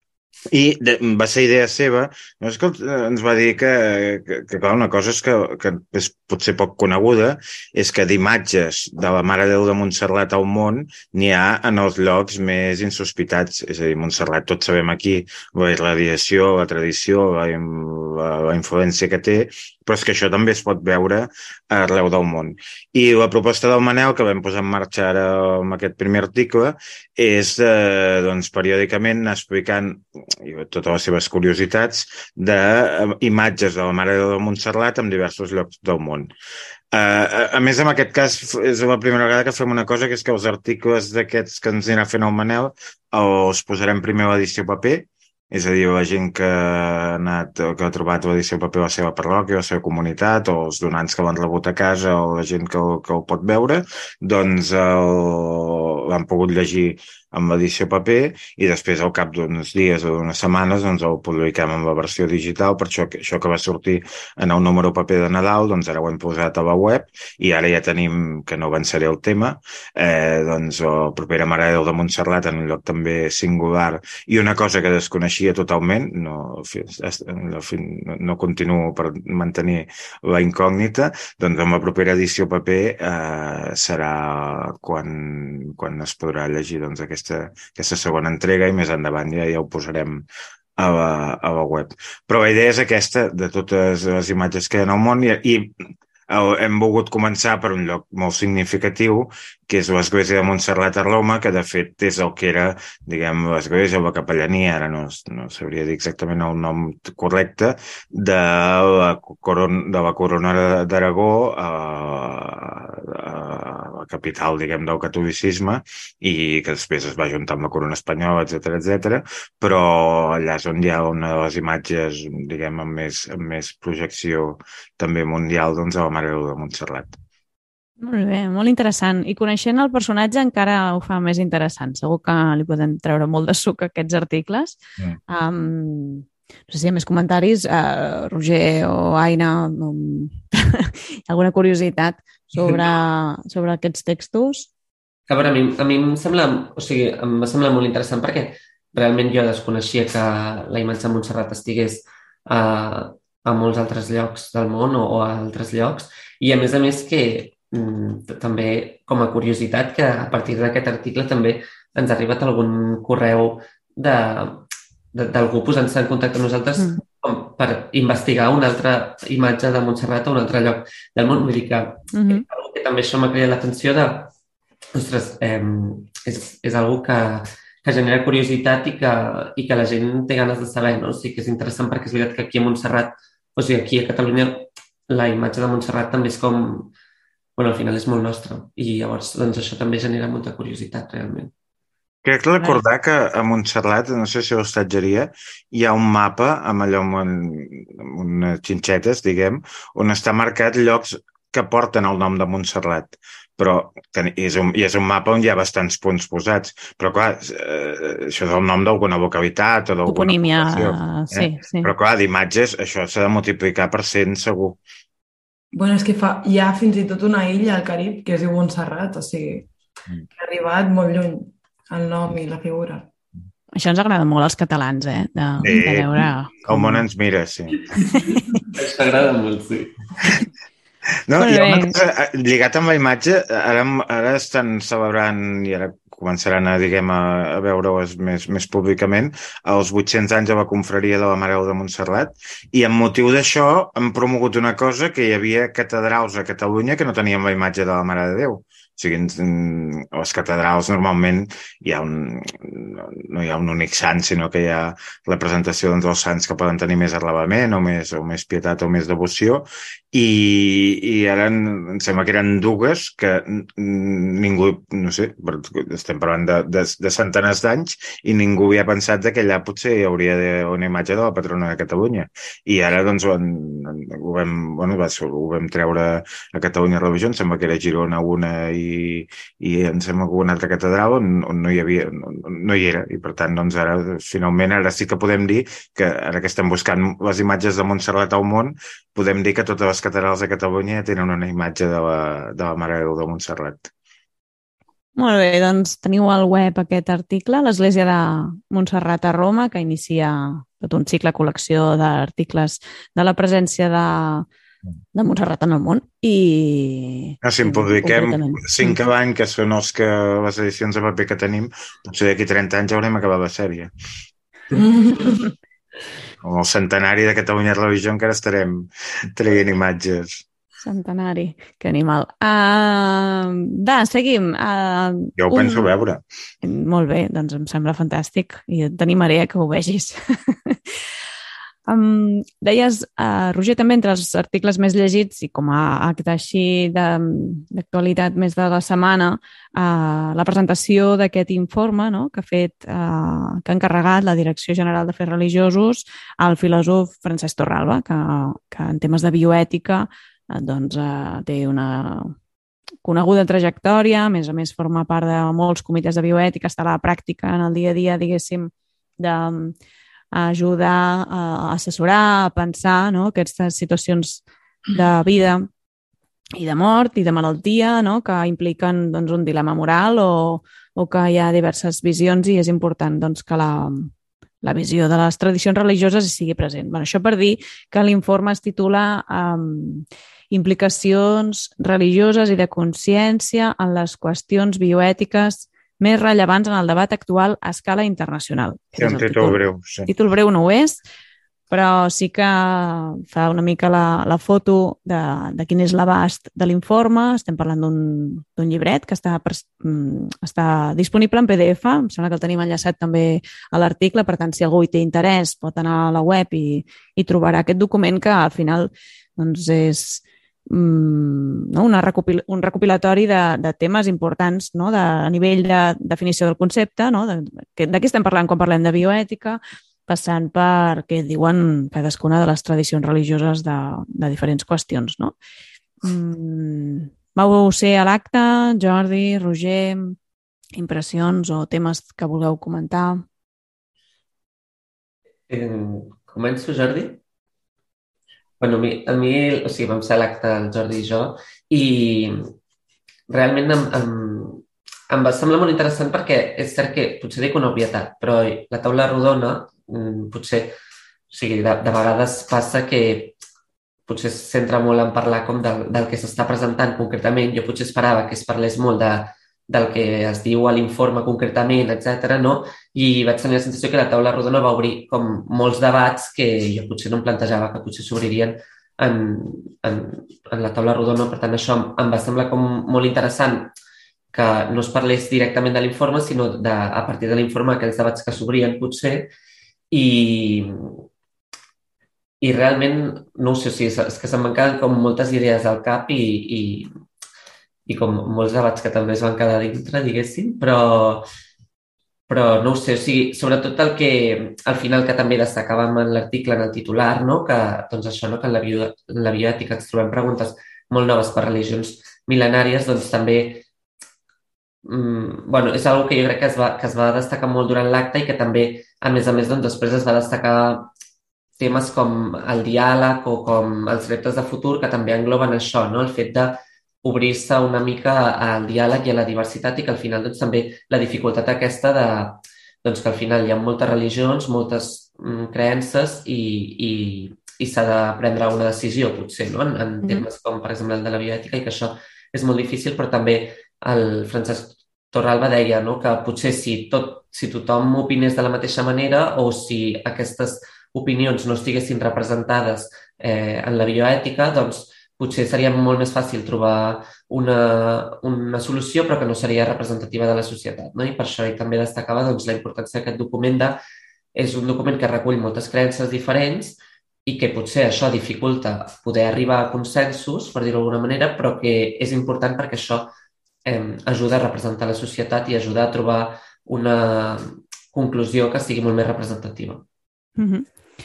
i de, va ser idea seva, no és que ens va dir que, que, que clar, una cosa és que, que és potser poc coneguda, és que d'imatges de la Mare Déu de Montserrat al món n'hi ha en els llocs més insospitats. És a dir, Montserrat tots sabem aquí la irradiació, la tradició, la, la, la influència que té, però és que això també es pot veure arreu del món. I la proposta del Manel, que vam posar en marxa ara amb aquest primer article, és eh, doncs, periòdicament explicant i totes les seves curiositats d'imatges de la Mare de Montserrat en diversos llocs del món. Uh, a, més, en aquest cas, és la primera vegada que fem una cosa, que és que els articles d'aquests que ens anirà fent el Manel els posarem primer a l'edició paper, és a dir, la gent que ha, anat, que ha trobat l'edició paper a la seva parròquia, a la seva comunitat, o els donants que l'han rebut a casa, o la gent que, que el pot veure, doncs l'han pogut llegir amb l'edició paper i després al cap d'uns dies o d'unes setmanes doncs el publiquem en la versió digital. Per això això que va sortir en el número paper de Nadal doncs ara ho hem posat a la web i ara ja tenim, que no avançaré el tema eh, doncs la propera Mare de Déu de Montserrat en un lloc també singular i una cosa que desconeixia totalment no, no, no continuo per mantenir la incògnita doncs amb la propera edició paper eh, serà quan, quan es podrà llegir doncs, aquesta, aquesta segona entrega i més endavant ja, ja ho posarem a la, a la web. Però la idea és aquesta, de totes les imatges que hi ha el món, i, i hem volgut començar per un lloc molt significatiu, que és l'església de Montserrat a Roma, que de fet és el que era, diguem, l'església o la capellania, ara no, no sabria dir exactament el nom correcte, de la, coron, de la corona d'Aragó, a, a capital, diguem, del catolicisme, i que després es va juntar amb la corona espanyola, etc etc. però allà és on hi ha una de les imatges, diguem, amb més, amb més projecció també mundial, doncs, a la Mare de Montserrat. Molt bé, molt interessant. I coneixent el personatge encara ho fa més interessant. Segur que li podem treure molt de suc a aquests articles. Mm. Um, no sé si hi ha més comentaris. Uh, Roger o Aina, um, alguna curiositat sobre, sobre aquests textos? A veure, a mi, a mi em sembla, o sigui, em va semblar molt interessant perquè realment jo desconeixia que la imatge de Montserrat estigués a, a molts altres llocs del món o, o a altres llocs i a més a més que mm, també com a curiositat que a partir d'aquest article també ens ha arribat algun correu de, d'algú posant-se en contacte amb nosaltres Mm. com per investigar una altra imatge de Montserrat a un altre lloc del món. Vull dir que -huh. algo que també això m'ha cridat l'atenció de, ostres, eh, és, és algo que, que genera curiositat i que, i que la gent té ganes de saber, no? O sigui que és interessant perquè és veritat que aquí a Montserrat, o sigui, aquí a Catalunya, la imatge de Montserrat també és com... Bueno, al final és molt nostra i llavors doncs, això també genera molta curiositat, realment. Crec recordar que a Montserrat, no sé si a l'hostatgeria, hi ha un mapa amb allò amb, un, amb unes xinxetes, diguem, on està marcat llocs que porten el nom de Montserrat. Però és un, i és un mapa on hi ha bastants punts posats. Però, clar, eh, això és el nom d'alguna localitat o d'alguna Toponímia, població. sí, sí. Però, clar, d'imatges, això s'ha de multiplicar per 100, segur. Bueno, és que fa, hi ha fins i tot una illa al Carib que es diu Montserrat, o sigui, Mm. que ha arribat molt lluny el nom i la figura. Això ens agrada molt als catalans, eh? De, Sí. de veure... El món ens mira, sí. Això agrada molt, sí. No, Molt hi ha una cosa, lligat amb la imatge, ara, ara estan celebrant, i ara començaran a, diguem, a, a veure-les més, més públicament, els 800 anys de la confraria de la Mare de Déu de Montserrat, i amb motiu d'això han promogut una cosa que hi havia catedrals a Catalunya que no tenien la imatge de la Mare de Déu. O sigui, a les catedrals normalment hi ha un, no hi ha un únic sant, sinó que hi ha la presentació doncs, dels sants que poden tenir més arrelament o més, o més pietat o més devoció i, i ara em sembla que eren dues que ningú, no sé, estem parlant de, de, de centenars d'anys i ningú havia pensat que allà potser hi hauria de, una imatge de la patrona de Catalunya. I ara doncs ho, en, ho, vam, bueno, va, ho vam treure a Catalunya Religió, em sembla que era Girona una i, i em sembla que altra catedral on, on no hi havia, no, no hi era. I per tant, doncs ara, finalment, ara sí que podem dir que ara que estem buscant les imatges de Montserrat al món, podem dir que totes les catedrals de Catalunya tenen una imatge de la, de la Mare de Déu de Montserrat. Molt bé, doncs teniu al web aquest article, l'Església de Montserrat a Roma, que inicia tot un cicle col·lecció d'articles de la presència de, de Montserrat en el món i... No, si en publiquem cinc a l'any, que són els que les edicions de paper que tenim, potser d'aquí 30 anys haurem acabat la sèrie. Com el centenari de Catalunya Religió encara estarem traient imatges. Centenari, que animal. Uh, va, seguim. Uh, jo ho un... penso veure. Molt bé, doncs em sembla fantàstic i t'animaré a que ho vegis. Um, deies, uh, Roger, també entre els articles més llegits i com a acte així d'actualitat més de la setmana, uh, la presentació d'aquest informe no?, que ha fet, uh, que ha encarregat la Direcció General d'Afers Religiosos al filòsof Francesc Torralba, que, que en temes de bioètica uh, doncs, uh, té una coneguda trajectòria, a més a més forma part de molts comitès de bioètica, està a la pràctica en el dia a dia, diguéssim, de, a ajudar a assessorar, a pensar no? aquestes situacions de vida i de mort i de malaltia no? que impliquen doncs, un dilema moral o, o que hi ha diverses visions i és important doncs, que la, la visió de les tradicions religioses sigui present. Bueno, això per dir que l'informe es titula um, Implicacions religioses i de consciència en les qüestions bioètiques més rellevants en el debat actual a escala internacional. Sí, un títol, títol breu, sí. títol breu no ho és, però sí que fa una mica la, la foto de, de quin és l'abast de l'informe. Estem parlant d'un llibret que està, mm, està disponible en PDF, em sembla que el tenim enllaçat també a l'article, per tant, si algú hi té interès pot anar a la web i, i trobarà aquest document que al final doncs, és, no? Una recopil un recopilatori de, de temes importants no? de, a nivell de definició del concepte, no? de, de què estem parlant quan parlem de bioètica, passant per què diuen cadascuna de les tradicions religioses de, de diferents qüestions. No? Mm, vau ser a l'acte, Jordi, Roger, impressions o temes que vulgueu comentar? Eh, començo, Jordi? Bueno, a mi, a mi o sigui, vam ser l'acte el Jordi i jo i realment em, em, em va semblar molt interessant perquè és cert que potser dic una obvietat, però la taula rodona mm, potser, o sigui, de, de vegades passa que potser es centra molt en parlar com del, del que s'està presentant concretament. Jo potser esperava que es parlés molt de, del que es diu a l'informe concretament, etc. no? I vaig tenir la sensació que la taula rodona va obrir com molts debats que jo potser no em plantejava que potser s'obririen en, en, en la taula rodona. Per tant, això em, em va semblar com molt interessant que no es parlés directament de l'informe, sinó de, a partir de l'informe aquells debats que s'obrien potser i, i realment, no ho sé, o sigui, és que se'm van quedar com moltes idees al cap i, i, i com molts debats que també es van quedar dintre, diguéssim, però, però no ho sé, o sigui, sobretot el que al final que també destacàvem en l'article, en el titular, no? que doncs això, no? que en la, la bioètica ens trobem preguntes molt noves per religions mil·lenàries, doncs també mm, bueno, és una que jo crec que es, va, que es va destacar molt durant l'acte i que també, a més a més, doncs, després es va destacar temes com el diàleg o com els reptes de futur que també engloben això, no? el fet de obrir-se una mica al diàleg i a la diversitat i que al final doncs, també la dificultat aquesta de doncs, que al final hi ha moltes religions, moltes mm, creences i, i, i s'ha de prendre una decisió, potser, no? en, en mm -hmm. termes com, per exemple, el de la bioètica, i que això és molt difícil, però també el Francesc Torralba deia no? que potser si, tot, si tothom opinés de la mateixa manera o si aquestes opinions no estiguessin representades eh, en la bioètica, doncs potser seria molt més fàcil trobar una, una solució però que no seria representativa de la societat. No? I per això i també destacava doncs, la importància d'aquest document de és un document que recull moltes creences diferents i que potser això dificulta poder arribar a consensos, per dir-ho d'alguna manera, però que és important perquè això eh, ajuda a representar la societat i ajuda a trobar una conclusió que sigui molt més representativa. Mm -hmm.